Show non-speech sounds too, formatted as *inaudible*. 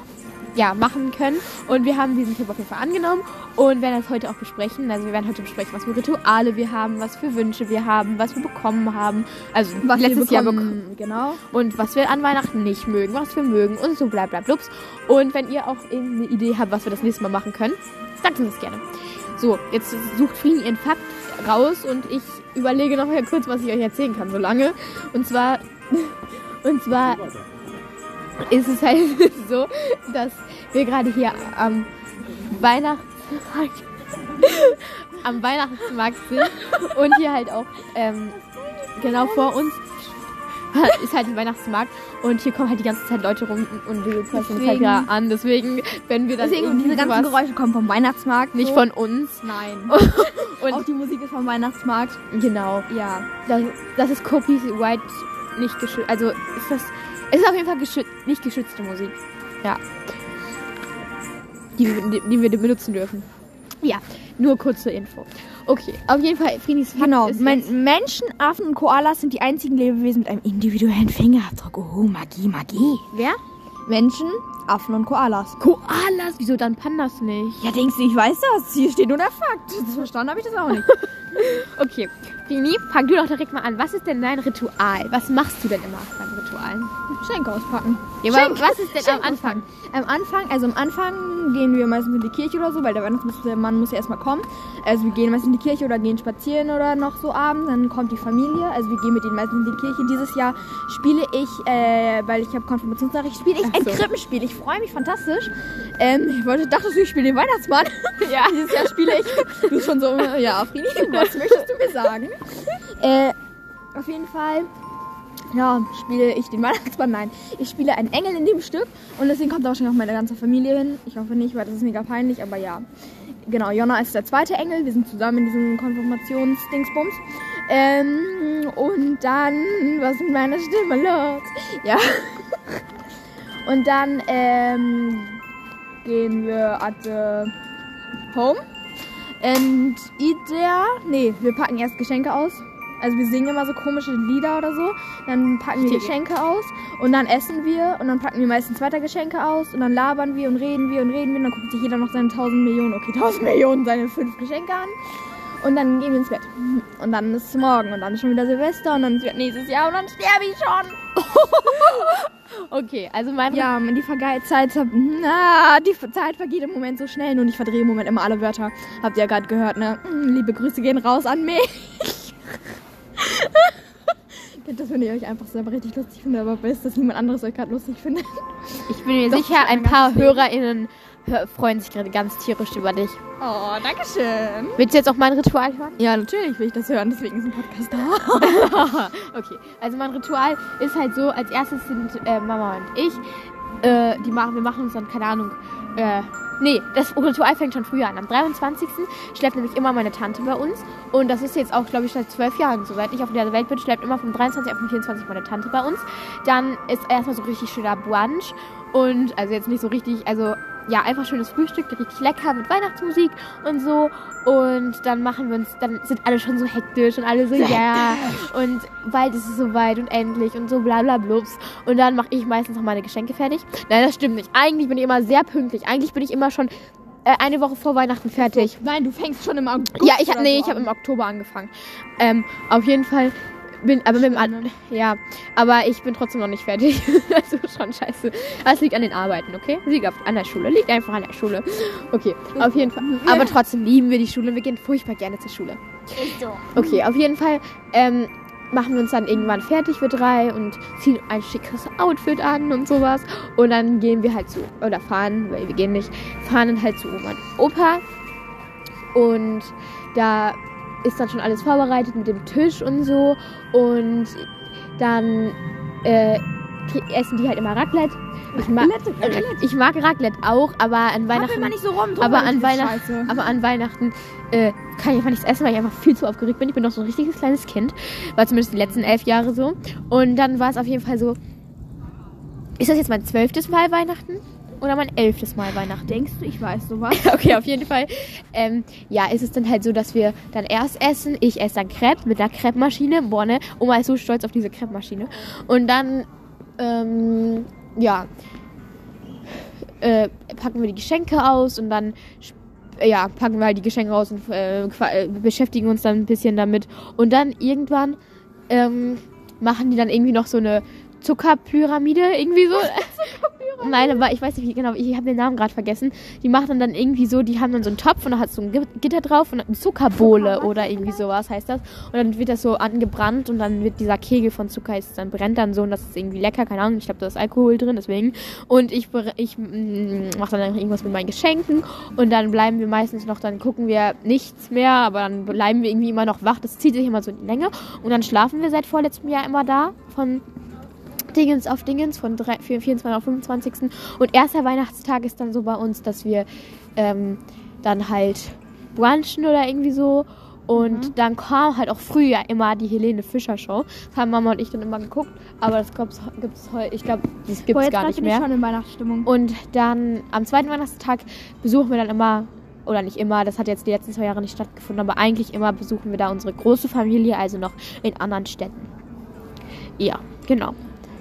ja, machen können. Und wir haben diesen Tipp auf jeden Fall angenommen und werden das heute auch besprechen. Also wir werden heute besprechen, was für Rituale wir haben, was für Wünsche wir haben, was wir bekommen haben. Also Was letztes wir Jahr bekommen. bekommen, genau. Und was wir an Weihnachten nicht mögen, was wir mögen und so bla bla blups. Und wenn ihr auch irgendeine Idee habt, was wir das nächste Mal machen können, sagt uns das gerne. So, jetzt sucht Frieden ihren Fakt raus und ich überlege noch mal kurz, was ich euch erzählen kann, so lange. Und zwar, *laughs* und zwar ist es halt *laughs* so, dass wir gerade hier am Weihnachtsmarkt, *laughs* am Weihnachtsmarkt sind und hier halt auch ähm, genau vor uns *laughs* ist halt ein Weihnachtsmarkt und hier kommen halt die ganze Zeit Leute rum und wir passen uns halt wieder an. Deswegen, wenn wir dann Deswegen, diese ganzen Geräusche kommen vom Weihnachtsmarkt. nicht so. von uns. Nein. Und Auch die Musik ist vom Weihnachtsmarkt. genau, Ja. das, das ist Copyright nicht geschützt. Also ist das, es ist auf jeden Fall geschützt, nicht geschützte Musik. Ja. Die, wir- die, die wir benutzen dürfen. Ja, nur kurze Info. Okay, auf jeden Fall, Frinis Fakt Genau. Men Menschen, Affen und Koalas sind die einzigen Lebewesen mit einem individuellen Fingerabdruck. Oh, Magie, Magie. Wer? Menschen, Affen und Koalas. Koalas, wieso dann Pandas nicht? Ja, denkst du, ich weiß das? Hier steht nur der Fakt. Verstanden habe ich das auch nicht. *laughs* Okay, Frini, fang du doch direkt mal an. Was ist denn dein Ritual? Was machst du denn immer beim Ritual? Schenke auspacken. Ja, aber was ist denn am Schenk Anfang? Am Anfang, also am Anfang gehen wir meistens in die Kirche oder so, weil der Weihnachtsmann muss ja erstmal kommen. Also wir gehen meistens in die Kirche oder gehen spazieren oder noch so abends. Dann kommt die Familie. Also wir gehen mit denen meistens in die Kirche. Dieses Jahr spiele ich, äh, weil ich habe Konfirmationsnachricht, spiele ich Ach ein so. Krippenspiel. Ich freue mich fantastisch. Ähm, ich wollte, dachtest du, ich spiele den Weihnachtsmann? Ja. *laughs* Dieses Jahr spiele ich. Du schon so, ja, Frini, was möchtest du mir sagen? *laughs* Äh, auf jeden Fall ja, spiele ich den *laughs* Weihnachtsmann? Nein. Ich spiele einen Engel in dem Stück und deswegen kommt da wahrscheinlich auch meine ganze Familie hin. Ich hoffe nicht, weil das ist mega peinlich, aber ja. Genau, Jonna ist der zweite Engel. Wir sind zusammen in diesem Konfirmationsdingsbums. Ähm, und dann, was mit meiner Stimme los? Ja. *laughs* Und dann, ähm, gehen wir at the home. And eat there. Nee, wir packen erst Geschenke aus. Also wir singen immer so komische Lieder oder so. Dann packen wir Geschenke aus und dann essen wir und dann packen wir meistens weiter Geschenke aus und dann labern wir und reden wir und reden wir und dann guckt sich jeder noch seine 1000 Millionen, okay, 1000 *laughs* Millionen, seine fünf Geschenke an. Und dann gehen wir ins Bett. Und dann ist es morgen und dann ist schon wieder Silvester und dann ist nächstes Jahr und dann sterbe ich schon. *laughs* okay, also mein. Ja, man, die Vergeizzeit. Na, *laughs* ah, die Zeit vergeht im Moment so schnell und ich verdrehe im Moment immer alle Wörter. Habt ihr ja gerade gehört, ne? Hm, liebe Grüße gehen raus an mich. *laughs* Kennt das, finde ich euch einfach selber richtig lustig finde, aber wisst, dass niemand anderes euch gerade lustig findet? Ich bin mir Doch, sicher, ein paar HörerInnen freuen sich gerade ganz tierisch über dich. Oh, danke schön. Willst du jetzt auch mein Ritual hören? Ja, natürlich will ich das hören, deswegen ist ein Podcast da. *laughs* okay, also mein Ritual ist halt so, als erstes sind äh, Mama und ich, äh, die machen, wir machen uns dann, keine Ahnung, äh, nee, das Ritual fängt schon früher an. Am 23. schleppt nämlich immer meine Tante bei uns und das ist jetzt auch, glaube ich, seit zwölf Jahren so. Seit ich auf der Welt bin, schleppt immer vom 23 auf den 24 meine Tante bei uns. Dann ist erstmal so richtig schöner Brunch und, also jetzt nicht so richtig, also ja, einfach schönes Frühstück, richtig lecker mit Weihnachtsmusik und so. Und dann machen wir uns, dann sind alle schon so hektisch und alle so, ja. Und bald ist es soweit und endlich und so bla bla blubs. Und dann mache ich meistens noch meine Geschenke fertig. Nein, das stimmt nicht. Eigentlich bin ich immer sehr pünktlich. Eigentlich bin ich immer schon äh, eine Woche vor Weihnachten fertig. Nein, du fängst schon im August. Ja, ich nee, so ich habe im Oktober angefangen. Ähm, auf jeden Fall bin aber mit dem ja, aber ich bin trotzdem noch nicht fertig. *laughs* also schon scheiße. Es liegt an den Arbeiten, okay? Liegt auf, an der Schule, liegt einfach an der Schule. Okay, auf jeden Fall. Aber trotzdem lieben wir die Schule. Wir gehen furchtbar gerne zur Schule. Okay, auf jeden Fall ähm, machen wir uns dann irgendwann fertig für drei und ziehen ein schickes Outfit an und sowas. Und dann gehen wir halt zu, oder fahren, weil wir gehen nicht, fahren dann halt zu Oma und Opa. Und da ist dann schon alles vorbereitet mit dem Tisch und so. Und dann äh, essen die halt immer Raclette. Ich, ma Raclette, Raclette. ich mag Raclette auch, aber an Weihnachten. Mal nicht so rum aber an scheiße. aber an Weihnachten äh, kann ich einfach nichts essen, weil ich einfach viel zu aufgeregt bin. Ich bin noch so ein richtiges kleines Kind. War zumindest die letzten elf Jahre so. Und dann war es auf jeden Fall so. Ist das jetzt mein zwölftes Mal Weihnachten? Oder mein elftes Mal Weihnachten? Denkst du, ich weiß sowas? *laughs* Okay, auf jeden Fall. Ähm, ja, ist es dann halt so, dass wir dann erst essen. Ich esse dann Crepe mit einer Crepe-Maschine. Boah, ne? Oma ist so stolz auf diese Crepe-Maschine. Und dann, ähm, ja, äh, packen wir die Geschenke aus und dann, ja, packen wir halt die Geschenke aus und äh, äh, beschäftigen uns dann ein bisschen damit. Und dann irgendwann, ähm, machen die dann irgendwie noch so eine Zuckerpyramide, irgendwie so. *laughs* Nein, aber ich weiß nicht wie genau, ich habe den Namen gerade vergessen. Die machen dann irgendwie so, die haben dann so einen Topf und da hat so ein Gi- Gitter drauf und eine Zuckerbohle oder irgendwie sowas heißt das. Und dann wird das so angebrannt und dann wird dieser Kegel von Zucker, ist, dann brennt dann so und das ist irgendwie lecker, keine Ahnung, ich glaube, da ist Alkohol drin, deswegen. Und ich, ich mache dann irgendwas mit meinen Geschenken und dann bleiben wir meistens noch, dann gucken wir nichts mehr, aber dann bleiben wir irgendwie immer noch wach. Das zieht sich immer so in die Länge und dann schlafen wir seit vorletztem Jahr immer da von Dingens auf Dingens von drei- vier- 24. auf 25. Und erster Weihnachtstag ist dann so bei uns, dass wir ähm, dann halt brunchen oder irgendwie so. Und dann kam halt auch früher immer die Helene Fischer Show. Das haben Mama und ich dann immer geguckt. Aber das gibt's, gibt's heute, ich glaube, das gibt's jetzt gar nicht bin ich mehr. schon in Weihnachtsstimmung. Und dann am zweiten Weihnachtstag besuchen wir dann immer, oder nicht immer, das hat jetzt die letzten zwei Jahre nicht stattgefunden, aber eigentlich immer besuchen wir da unsere große Familie, also noch in anderen Städten. Ja, genau.